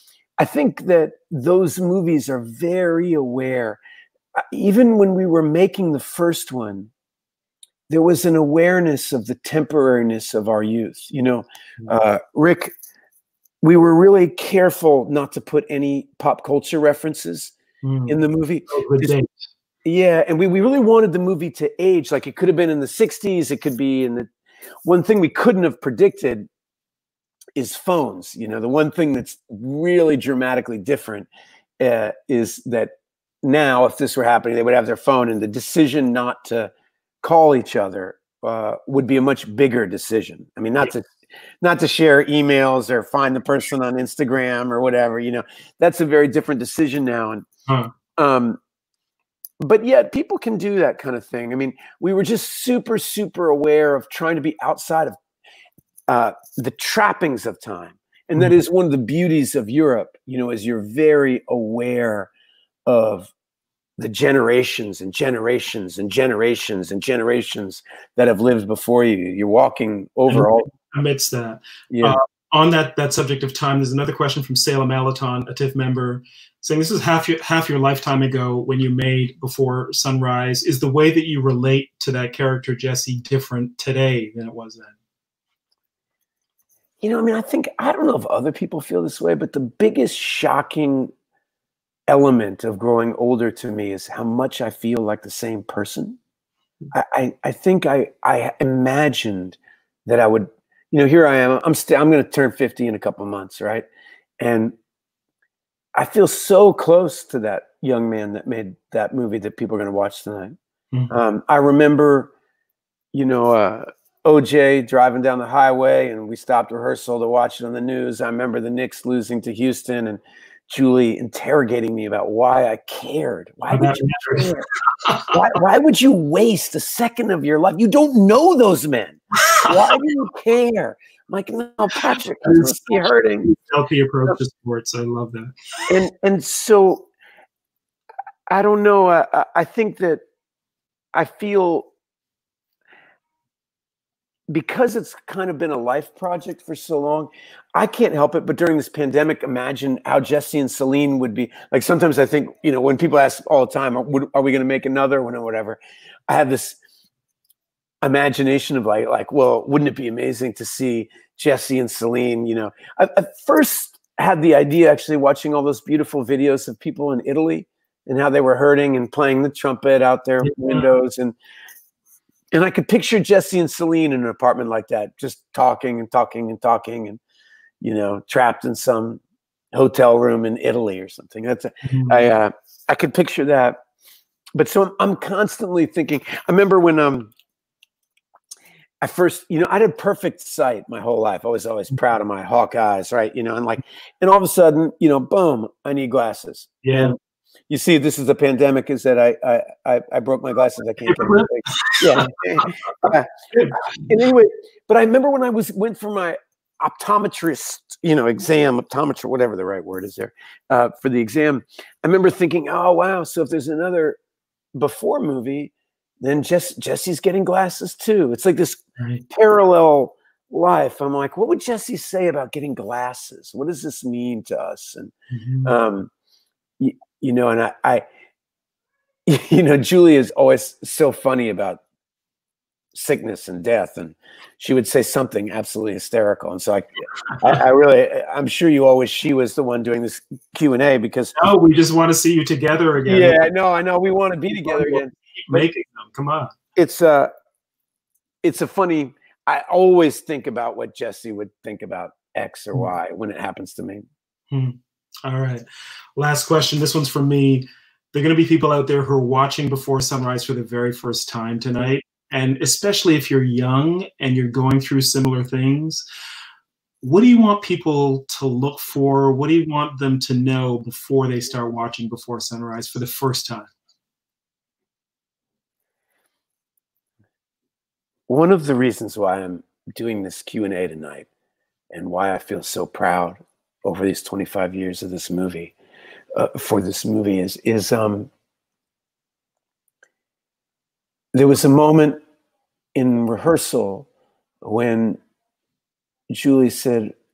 I think that those movies are very aware. Uh, even when we were making the first one, there was an awareness of the temporariness of our youth. You know, mm. uh, Rick, we were really careful not to put any pop culture references mm. in the movie. Yeah, and we, we really wanted the movie to age like it could have been in the 60s, it could be in the one thing we couldn't have predicted is phones. You know, the one thing that's really dramatically different uh, is that now, if this were happening, they would have their phone, and the decision not to call each other uh, would be a much bigger decision. I mean, not to not to share emails or find the person on Instagram or whatever. You know, that's a very different decision now. And huh. um, but yet people can do that kind of thing. I mean, we were just super, super aware of trying to be outside of uh, the trappings of time. And that mm-hmm. is one of the beauties of Europe, you know, is you're very aware of the generations and generations and generations and generations that have lived before you. You're walking over all amidst that. Yeah. Uh, on that that subject of time, there's another question from Salem Alaton, a TIFF member, saying this is half your half your lifetime ago when you made Before Sunrise. Is the way that you relate to that character Jesse different today than it was then? You know, I mean, I think I don't know if other people feel this way, but the biggest shocking element of growing older to me is how much I feel like the same person. I, I, I think I, I imagined that I would, you know, here I am. I'm still. I'm going to turn 50 in a couple months, right? And I feel so close to that young man that made that movie that people are going to watch tonight. Mm-hmm. Um, I remember, you know, uh, OJ driving down the highway, and we stopped rehearsal to watch it on the news. I remember the Knicks losing to Houston, and Julie interrogating me about why I cared. Why would you care? why, why would you waste a second of your life? You don't know those men. Why do you care? I'm like, no, Patrick, it's hurting. Healthy approach to sports. I love that. And and so I don't know. I, I think that I feel because it's kind of been a life project for so long, I can't help it. But during this pandemic, imagine how Jesse and Celine would be. Like sometimes I think, you know, when people ask all the time, are, are we going to make another one or whatever? I have this imagination of like, like, well, wouldn't it be amazing to see Jesse and Celine? You know, I, I first had the idea actually watching all those beautiful videos of people in Italy and how they were hurting and playing the trumpet out their yeah. windows and and I could picture Jesse and Celine in an apartment like that, just talking and talking and talking, and you know, trapped in some hotel room in Italy or something. That's a, mm-hmm. I uh, I could picture that. But so I'm, I'm constantly thinking. I remember when um I first, you know, I had perfect sight my whole life. I was always proud of my hawk eyes, right? You know, and like, and all of a sudden, you know, boom, I need glasses. Yeah. And you see, this is the pandemic. Is that I I I broke my glasses. I can't. yeah. uh, anyway, but I remember when I was went for my optometrist, you know, exam, optometrist, whatever the right word is there, uh, for the exam. I remember thinking, oh wow, so if there's another before movie, then Jess, Jesse's getting glasses too. It's like this right. parallel life. I'm like, what would Jesse say about getting glasses? What does this mean to us? And mm-hmm. um, you know, and I, I you know, Julie is always so funny about sickness and death, and she would say something absolutely hysterical. And so I, I, I really, I'm sure you always she was the one doing this Q and A because no, we just want to see you together again. Yeah, I know, I know, we want to be together again. Making them, come on. It's a, it's a funny. I always think about what Jesse would think about X or hmm. Y when it happens to me. Hmm. All right. Last question. This one's for me. There are going to be people out there who are watching Before Sunrise for the very first time tonight. And especially if you're young and you're going through similar things, what do you want people to look for? What do you want them to know before they start watching Before Sunrise for the first time? One of the reasons why I'm doing this Q&A tonight and why I feel so proud over these 25 years of this movie uh, for this movie is is um there was a moment in rehearsal when Julie said,